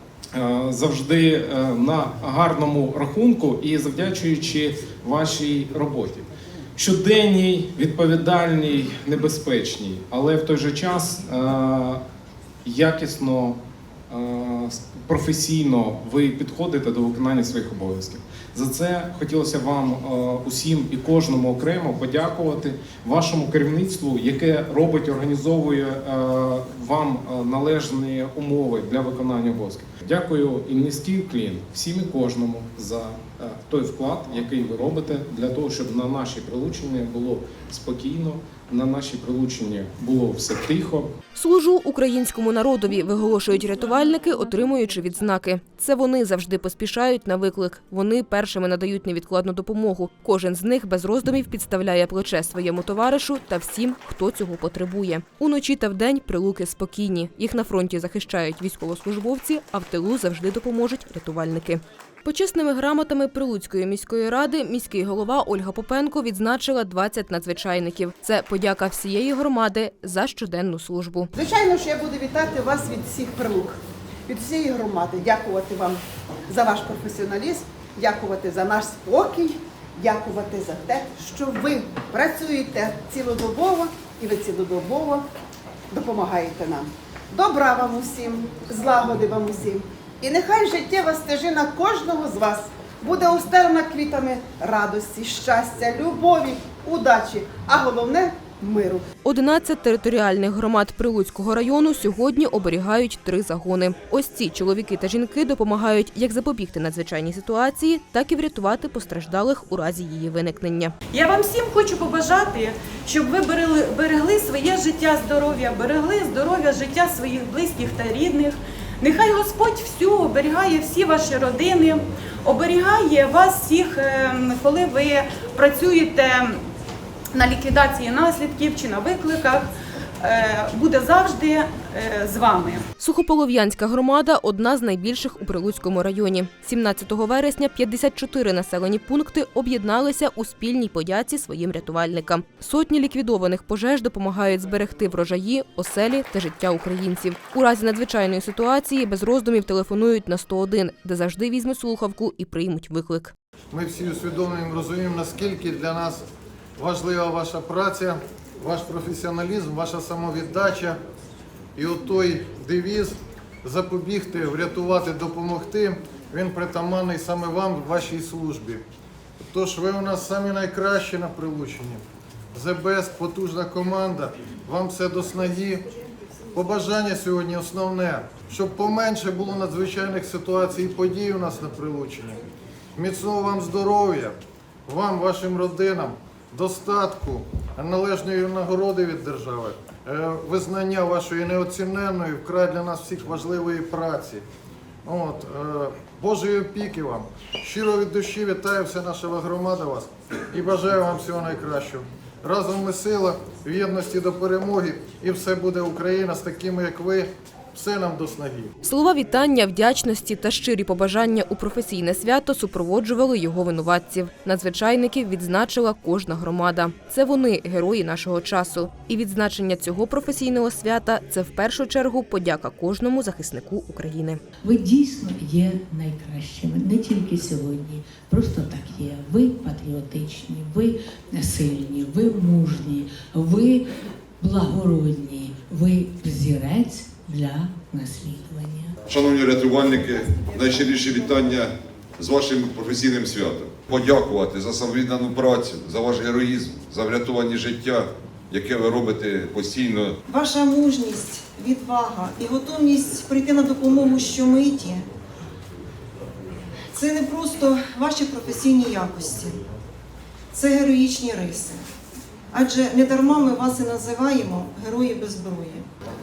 завжди е, на гарному рахунку і завдячуючи вашій роботі. Щоденній, відповідальній, небезпечній, але в той же час е, якісно, е, професійно ви підходите до виконання своїх обов'язків. За це хотілося вам е, усім і кожному окремо подякувати вашому керівництву, яке робить, організовує е, вам е, належні умови для виконання обов'язків. Дякую і низький клін всім і кожному за той вклад, який ви робите для того, щоб на нашій прилученні було спокійно, на нашій прилученні було все тихо, Служу українському народові, виголошують рятувальники, отримуючи відзнаки. Це вони завжди поспішають на виклик. Вони першими надають невідкладну допомогу. Кожен з них без роздумів підставляє плече своєму товаришу та всім, хто цього потребує. Уночі та вдень прилуки спокійні. Їх на фронті захищають військовослужбовці, а в тилу завжди допоможуть рятувальники. Почесними грамотами Прилуцької міської ради міський голова Ольга Попенко відзначила 20 надзвичайників. Це подяка всієї громади за щоденну службу. Звичайно, що я буду вітати вас від всіх прилук, від всієї громади. Дякувати вам за ваш професіоналізм, дякувати за наш спокій, дякувати за те, що ви працюєте цілодобово і ви цілодобово допомагаєте нам. Добра вам усім, злагоди вам усім. І нехай життєва стежина кожного з вас буде устелена квітами радості, щастя, любові, удачі, а головне миру. 11 територіальних громад Прилуцького району сьогодні оберігають три загони. Ось ці чоловіки та жінки допомагають як запобігти надзвичайній ситуації, так і врятувати постраждалих у разі її виникнення. Я вам всім хочу побажати, щоб ви берегли, берегли своє життя, здоров'я, берегли здоров'я життя своїх близьких та рідних. Нехай Господь всю оберігає всі ваші родини, оберігає вас всіх, ем, коли ви працюєте на ліквідації наслідків чи на викликах. Е, Буде завжди е, з вами. Сухополов'янська громада одна з найбільших у Прилуцькому районі. 17 вересня 54 населені пункти об'єдналися у спільній подяці своїм рятувальникам. Сотні ліквідованих пожеж допомагають зберегти врожаї, оселі та життя українців. У разі надзвичайної ситуації без роздумів телефонують на 101, де завжди візьмуть слухавку і приймуть виклик. Ми всі усвідомлюємо, розуміємо, наскільки для нас важлива ваша праця, ваш професіоналізм, ваша самовіддача і от той девіз запобігти, врятувати, допомогти. Він притаманний саме вам вашій службі. Тож ви у нас самі найкращі на прилученні. ЗБС, потужна команда, вам все до снаги. Побажання сьогодні основне, щоб поменше було надзвичайних ситуацій і подій у нас на прилученні. Міцного вам здоров'я, вам, вашим родинам, достатку, належної нагороди від держави, визнання вашої неоціненної, вкрай для нас всіх важливої праці. От, е, Божої опіки вам. Щиро від душі вітаю вся наша громада вас і бажаю вам всього найкращого. Разом ми сила, в єдності до перемоги, і все буде Україна з такими, як ви. Все нам до снаги. Слова вітання, вдячності та щирі побажання у професійне свято супроводжували його винуватців. Надзвичайників відзначила кожна громада. Це вони герої нашого часу. І відзначення цього професійного свята це в першу чергу подяка кожному захиснику України. Ви дійсно є найкращими, не тільки сьогодні. Просто так є. Ви патріотичні, ви сильні, ви мужні, ви благородні, ви взірець для наслідування. Шановні рятувальники, найщиріші вітання з вашим професійним святом. Подякувати за самовіддану працю, за ваш героїзм, за врятовані життя, яке ви робите постійно. Ваша мужність, відвага і готовність прийти на допомогу щомиті це не просто ваші професійні якості, це героїчні риси. Адже не дарма ми вас і називаємо герої без зброї.